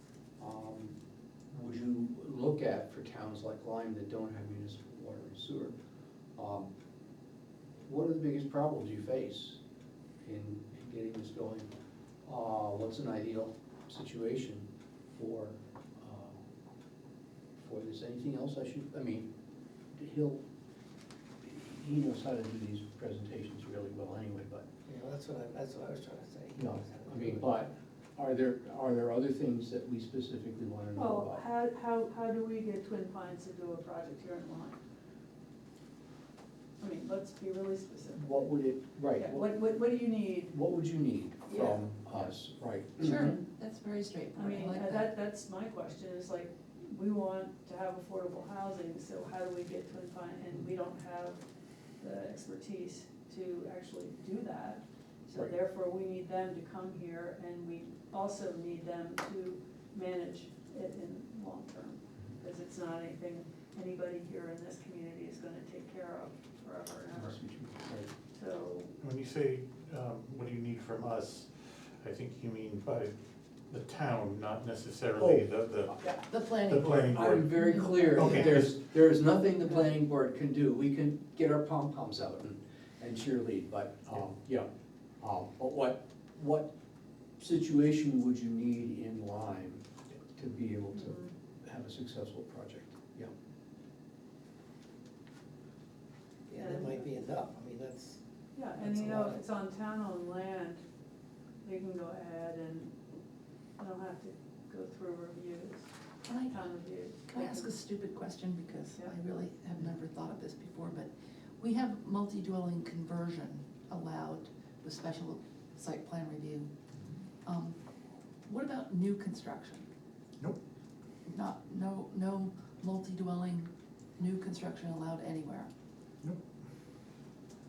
um, would you look at for towns like Lyme that don't have municipal water and sewer? Um, What are the biggest problems you face in in getting this going? Uh, What's an ideal situation for, uh, for this? Anything else I should, I mean, he'll, he knows how to do these presentations really well anyway, but Yeah, that's what I, that's what I was trying to say. no, I mean, but are there, are there other things that we specifically wanna know Well, about? how, how, how do we get Twin Pines to do a project here in Lyme? I mean, let's be really specific. What would it, right, Yeah, what, What, what, what do you need? what would you need from us, right? Sure, Mhm. that's very I straightforward, Mm-hmm. I uh, mean, like that, that. that's my question, is like, we want to have affordable housing, so how do we get Twin Pine, and we don't have the expertise to actually do that. So Right. therefore, we need them to come here, and we also need them to manage it in long term. Because it's not anything anybody here in this community is gonna take care of forever and ever, That's what you- right. so. When you say, um, what do you need from us, I think you mean by the town, not necessarily the, the, The the planning board, Oh. planning I'm board. very clear Okay. that there's, there is nothing the planning board can do. We can get our pom-poms out and, and cheerlead, but, um, yeah. Um, but what, what situation would you need in Lyme to be able to have a successful project? Yeah. Yeah, that might be enough, I mean, that's, Yeah, and That's you a know, lot. if it's on town-owned land, they can go ahead and I don't have to go through reviews, can I, town reviews. can I ask a stupid question, because Yeah. I really have never thought of this before, but we have multi-dwelling conversion allowed with special site plan review. Um, What about new construction? Nope. Not, no, no multi-dwelling, new construction allowed anywhere? Nope.